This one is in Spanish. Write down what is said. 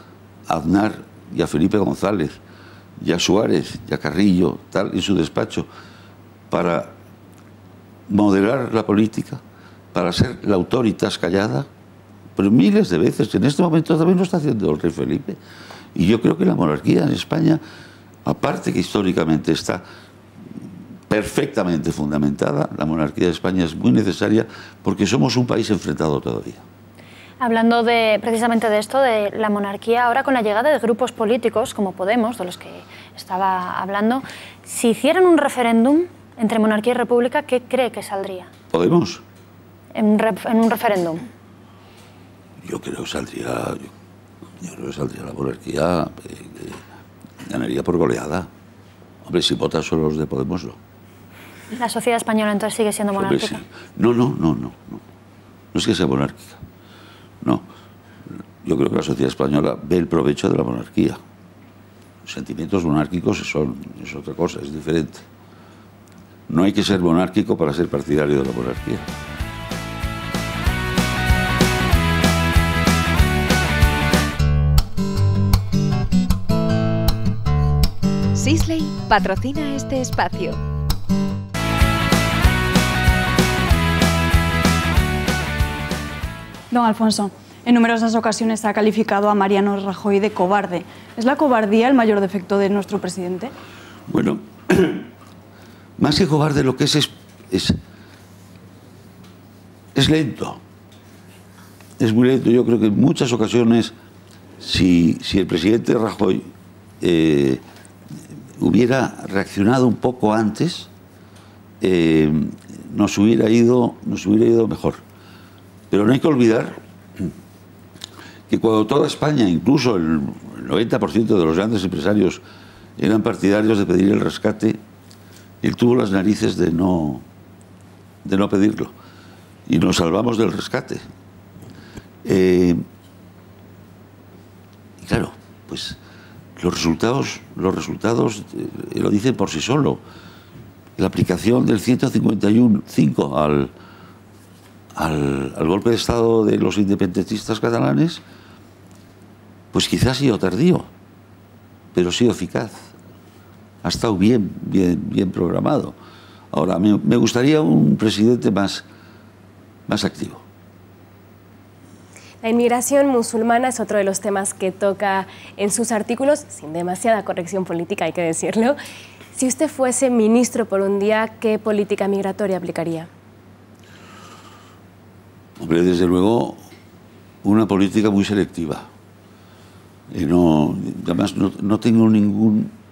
a Aznar y a Felipe González y a Suárez y a Carrillo, tal, en su despacho, para modelar la política, para ser la autoritas callada, pero miles de veces. En este momento también lo está haciendo el rey Felipe. Y yo creo que la monarquía en España, aparte que históricamente está perfectamente fundamentada, la monarquía de España es muy necesaria porque somos un país enfrentado todavía. Hablando de, precisamente de esto, de la monarquía, ahora con la llegada de grupos políticos como Podemos, de los que estaba hablando, si hicieran un referéndum entre monarquía y república, ¿qué cree que saldría? ¿Podemos? En, un referéndum. Yo creo que saldría, yo, creo que saldría la monarquía, eh, ganaría por goleada. Hombre, si votan solo los de Podemos, no. ¿La sociedad española entonces sigue siendo monárquica? No, no, no, no, no. No es que sea monárquica. No. Yo creo que la sociedad española ve el provecho de la monarquía. Los sentimientos monárquicos son, es otra cosa, es diferente. No hay que ser monárquico para ser partidario de la monarquía. Nestlé patrocina este espacio. Don Alfonso, en numerosas ocasiones ha calificado a Mariano Rajoy de cobarde. ¿Es la cobardía el mayor defecto de nuestro presidente? Bueno, más que cobarde lo que es es, es, lento. Es muy lento. Yo creo que en muchas ocasiones, si, si el presidente Rajoy eh, hubiera reaccionado un poco antes, eh, nos, hubiera ido, nos hubiera ido mejor. Pero no hay que olvidar que cuando toda España, incluso el 90% de los grandes empresarios, eran partidarios de pedir el rescate, él tuvo las narices de no, de no pedirlo. Y nos salvamos del rescate. Eh, y claro, pues los resultados, los resultados eh, lo dicen por sí solo. La aplicación del 151.5 al, al, al golpe de Estado de los independentistas catalanes, pues quizás ha sido tardío, pero ha sido eficaz. Ha estado bien, bien, bien programado. Ahora, me, me gustaría un presidente más, más activo. La inmigración musulmana es otro de los temas que toca en sus artículos, sin demasiada corrección política, hay que decirlo. Si usted fuese ministro por un día, ¿qué política migratoria aplicaría? Hombre, desde luego, una política muy selectiva. Y no, además, no, tengo ningún,